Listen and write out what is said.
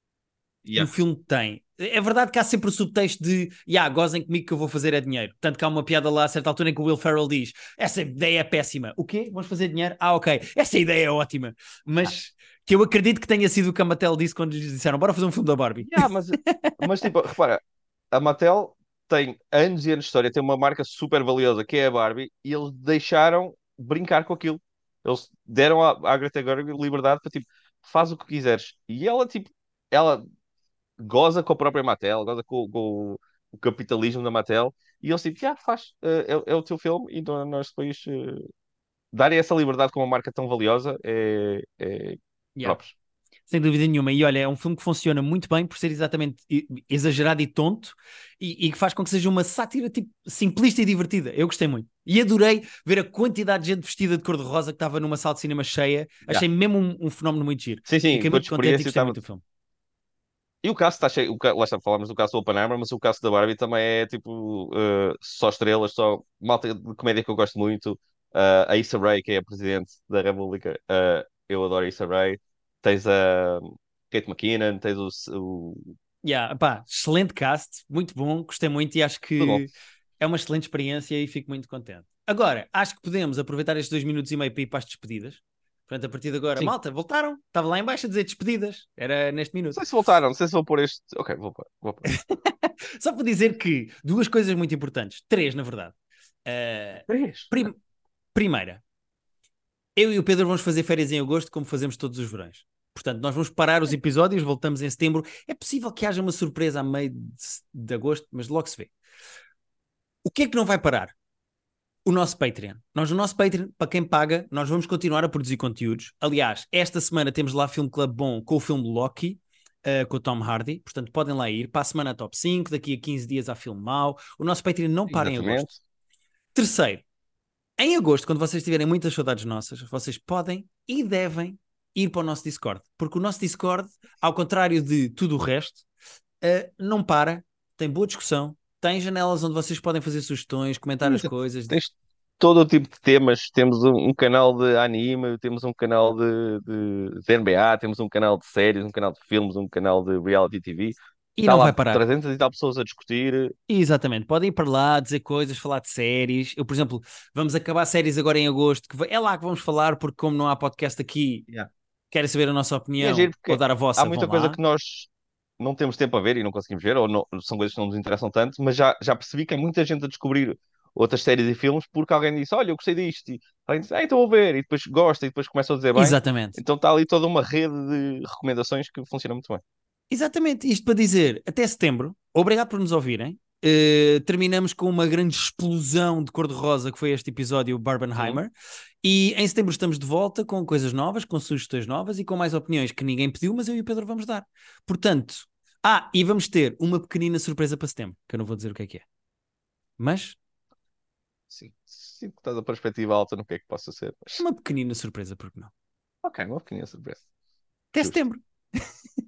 E o filme tem. É verdade que há sempre o subtexto de yeah, gozem comigo que eu vou fazer é dinheiro. Tanto que há uma piada lá a certa altura em que o Will Ferrell diz: Essa ideia é péssima. O quê? Vamos fazer dinheiro? Ah, ok. Essa ideia é ótima. Mas que eu acredito que tenha sido o que a Mattel disse quando lhes disseram: Bora fazer um filme da Barbie. Yeah, mas, mas tipo, repara, a Mattel tem anos e anos de história, tem uma marca super valiosa que é a Barbie e eles deixaram brincar com aquilo. Eles deram à, à Greta Gerwig liberdade para tipo, faz o que quiseres. E ela, tipo, ela goza com a própria Mattel, goza com, com o capitalismo da Mattel, e eles tipo, ah, faz, eh, é, é, o teu filme, e então nós depois uh, darem essa liberdade com uma marca tão valiosa é, é yeah. próprios. Sem dúvida nenhuma. E olha, é um filme que funciona muito bem por ser exatamente exagerado e tonto e, e que faz com que seja uma sátira tipo, simplista e divertida. Eu gostei muito. E adorei ver a quantidade de gente vestida de cor-de-rosa que estava numa sala de cinema cheia. Achei yeah. mesmo um, um, fenómeno muito giro. Sim, sim. Fiquei muito contente e gostei muito do filme. E o caso está cheio, o, lá está, falámos do caso do Oppenheimer, mas o caso da Barbie também é tipo uh, só estrelas, só malta de comédia que eu gosto muito. Uh, a Issa Rae, que é a presidente da República, uh, eu adoro a Issa Rae. Tens a Kate McKinnon, tens o. o... Yeah, pá, excelente cast, muito bom, gostei muito e acho que é uma excelente experiência e fico muito contente. Agora, acho que podemos aproveitar estes dois minutos e meio para ir para as despedidas. Portanto, a partir de agora, Sim. malta, voltaram. Estava lá embaixo a dizer despedidas. Era neste minuto. Não sei se voltaram, não sei se vou pôr este. Ok, vou pôr. Vou pôr. Só para dizer que duas coisas muito importantes. Três, na verdade. Uh, Três? Prim... Primeira, eu e o Pedro vamos fazer férias em agosto, como fazemos todos os verões. Portanto, nós vamos parar os episódios, voltamos em setembro. É possível que haja uma surpresa a meio de, de agosto, mas logo se vê. O que é que não vai parar? O nosso Patreon. Nós, no nosso Patreon, para quem paga, nós vamos continuar a produzir conteúdos. Aliás, esta semana temos lá Filme Club Bom com o filme Loki, uh, com o Tom Hardy. Portanto, podem lá ir. Para a semana, top 5. Daqui a 15 dias há filme mau. O nosso Patreon não para Exatamente. em agosto. Terceiro, em agosto, quando vocês tiverem muitas saudades nossas, vocês podem e devem ir para o nosso Discord. Porque o nosso Discord, ao contrário de tudo o resto, uh, não para, tem boa discussão, tem janelas onde vocês podem fazer sugestões, comentar as coisas. Tens todo o tipo de temas. Temos um, um canal de anime, temos um canal de, de, de, NBA, temos um canal de séries, um canal de filmes, um canal de reality TV. E Está não vai parar. 300 e tal pessoas a discutir. Exatamente, podem ir para lá, dizer coisas, falar de séries. Eu, por exemplo, vamos acabar séries agora em agosto, que é lá que vamos falar, porque como não há podcast aqui, yeah. querem saber a nossa opinião é ou dar a vossa. Há muita coisa lá. que nós não temos tempo a ver e não conseguimos ver, ou não, são coisas que não nos interessam tanto, mas já, já percebi que há muita gente a descobrir outras séries e filmes porque alguém disse: Olha, eu gostei disto, e alguém disse: Ah, então vou ver, e depois gosta, e depois começa a dizer bem. Exatamente. Então está ali toda uma rede de recomendações que funciona muito bem. Exatamente, isto para dizer, até setembro, obrigado por nos ouvirem. Uh, terminamos com uma grande explosão de cor-de-rosa que foi este episódio Barbenheimer. Uhum. E em setembro estamos de volta com coisas novas, com sugestões novas e com mais opiniões que ninguém pediu, mas eu e o Pedro vamos dar. Portanto, ah, e vamos ter uma pequenina surpresa para setembro, que eu não vou dizer o que é que é. Mas. Sim, sim, estás a perspectiva alta no que é que possa ser. Mas... Uma pequenina surpresa, porque não? Ok, uma pequenina surpresa. Até Justo. setembro.